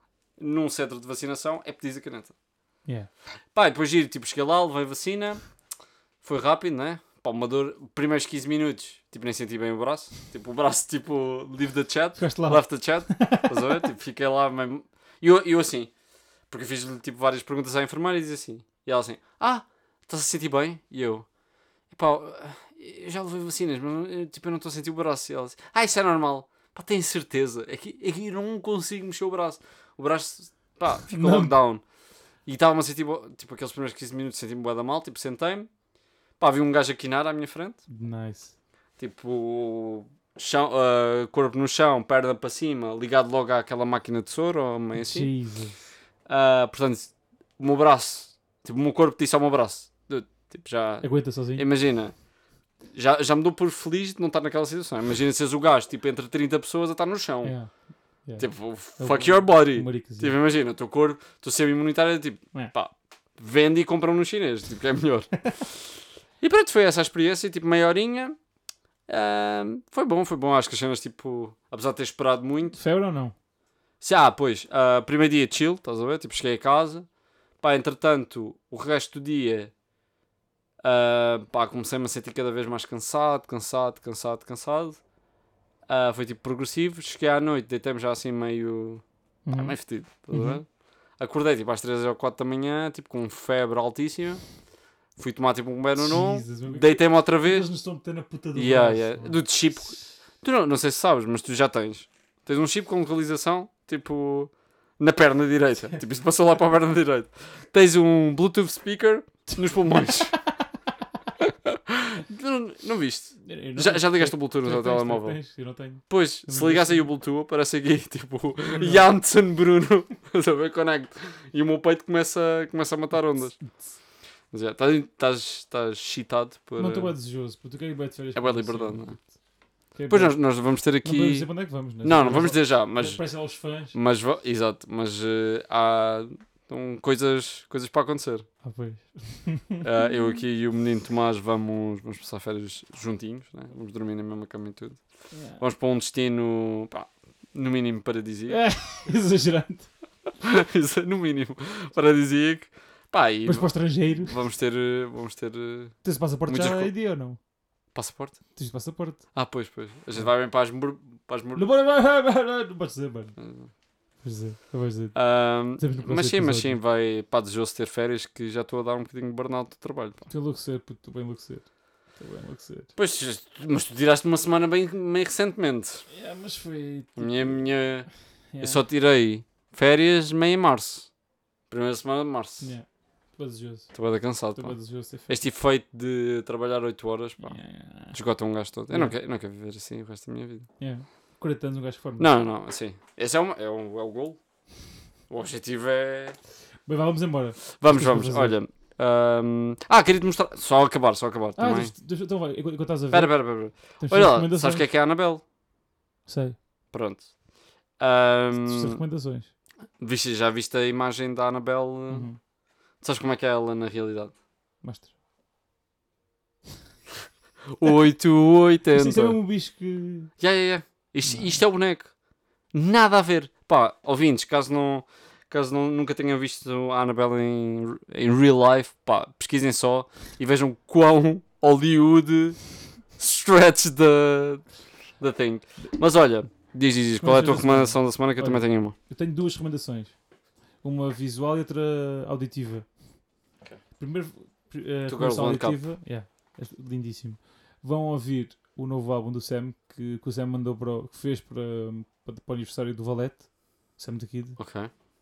num centro de vacinação, é pedir a caneta. Yeah. Pá, depois giro, tipo, cheguei lá, levei vacina, foi rápido, né? Pá, uma dor, primeiros 15 minutos, tipo, nem senti bem o braço. Tipo, o braço, tipo, leave the chat, left the chat, estás a ver? Tipo, fiquei lá mesmo. E eu, eu assim, porque eu fiz, tipo, várias perguntas à enfermeira e disse assim, e ela assim, ah, estás a sentir bem? E eu, pá, eu já levei vacinas, mas, eh, tipo, eu não estou a sentir o braço. E ela assim, ah, isso é normal. Pá, tenho certeza, é que, é que eu não consigo mexer o braço. O braço, pá, ficou lockdown. E estava-me a sentir, tipo, aqueles primeiros 15 minutos senti-me bué da mal, tipo, sentei-me. Pá, vi um gajo a quinar à minha frente. Nice. Tipo, chão, ah, corpo no chão, perna para cima, ligado logo àquela máquina de soro, ou meio assim. Ah, portanto, o meu braço, tipo, o meu corpo disse ao meu braço. Dude, Tipo, já... Aguenta sozinho. Imagina, já, já me dou por feliz de não estar naquela situação. Imagina seres o gajo, tipo, entre 30 pessoas a estar no chão. Yeah. Yeah. Tipo, É fuck your body. Tipo, imagina, o teu corpo, o teu sistema imunitário é tipo, É. pá, vende e compra no chinês, tipo, que é melhor. e pronto, foi essa a experiência, tipo, meia horinha. Ahm, foi bom, foi bom. Acho que as cenas, tipo, apesar de ter esperado muito. Febre ou não? Se, ah, pois, ah, primeiro dia chill, estás a ver? Tipo, cheguei a casa. Pá, entretanto, o resto do dia, ah, pá, comecei-me a sentir cada vez mais cansado, cansado, cansado, cansado. Ah, foi tipo progressivo. Cheguei à noite, deitei-me já assim meio. Uhum. Ah, meio fedido, estás a Uhum. ver? Acordei tipo às 3 ou 4 da manhã, tipo com febre altíssima. Fui tomar tipo um banho meu- Deitei-me outra Eles vez. nos estão a meter na puta do Yeah, braço, yeah. Do chip. Tu não, não sei se sabes, mas tu já tens. Tens um chip com localização, tipo, na perna direita. tipo, isso passou lá para a perna direita. Tens um Bluetooth speaker nos pulmões. Não, não viste? Não Já, já ligaste o Bluetooth no teu telemóvel? tens, Eu não tenho. Pois, Não se ligasse aí o Bluetooth, aparece aqui, tipo, Não. Janssen Bruno, estás a ver, connect. E o meu peito começa, começa a matar ondas. Mas já, estás- estás excitado por... Não estou bem desejoso, porque tu queres ir bem de férias. É você, liberdade, não é? Quero Pois bué- nós, nós vamos ter Não podemos aqui... dizer para onde é que vamos, né? Não, não vamos dizer já, mas... Parece aos fãs. mas exato, mas eh, há então, coisas, coisas para acontecer. Ah, pois. Ah, eu aqui e o menino Tomás vamos, vamos passar férias juntinhos, né? vamos dormir na mesma cama e tudo. Yeah. Vamos para um destino, pá, no mínimo paradisíaco. É, exagerante. É no mínimo paradisíaco. Pá, e Mas para o estrangeiro. vamos ter, eh, vamos ter eh, Tens passaporte Muitas já co- dia ou não? passaporte. Tens passaporte. Ah, pois, pois. A gente vai bem para as mur... para as mur... Não pode- não podes dizer, mano. Ah, Vais dizer. Não dizer. Ahm, Temos no próximo mas sim, mas sim, episódio. vai para desejoso ter férias que já estou a dar um bocadinho de burnout do trabalho. Pá. Estou a enlouquecer, puto. Estou bem a enlouquecer. Estou bem a enlouquecer. Pois, mas tu tiraste uma semana bem, bem recentemente. Yeah, mas foi. A minha, minha... Eu só tirei férias meio em março. Primeira semana de março. Yeah. Estou desejoso. Estou bem cansado. Estou bem desejoso. Este efeito de trabalhar 8 horas, pá, Yeah, esgota um gajo todo. Eu não, Yeah. quero, eu não quero viver assim o resto da minha vida. yeah. 40 anos um gajo forma. Não, não, assim. Esse é, uma, é, o, é o gol. O objetivo é. Bem, vamos embora. Vamos, é vamos. Olha. ahm, Ah, queria-te mostrar. Só acabar, só acabar. Ah, também. deixa, deixa, então vai. Enquanto estás a ver. Espera, espera, espera. temos Olha lá, sabes o que é que é a Anabel? Sei. Pronto. Ahm, recomendações. viste, já viste a imagem da Anabel? Uhum. Sabes como é que é ela na realidade? Mostra. 880. Isso, isso é um bicho que. Ya, ya, ya. Isto, isto é o boneco. Nada a ver. Pá, ouvintes, caso, não, caso não, nunca tenham visto a Annabelle em, em real life, pá, pesquisem só e vejam quão Hollywood stretch da da thing. Mas olha, diz, diz, diz, qual é a tua recomendação da semana que eu Olha. também tenho uma. Eu tenho duas recomendações. Uma visual e outra auditiva. Primeiro, pri- eh, To auditiva. Yeah, é lindíssimo. Vão ouvir o novo álbum do Sam que, que o Sam mandou para, o- que fez para, para, para o aniversário do Valete, Sam the Kid, Ok,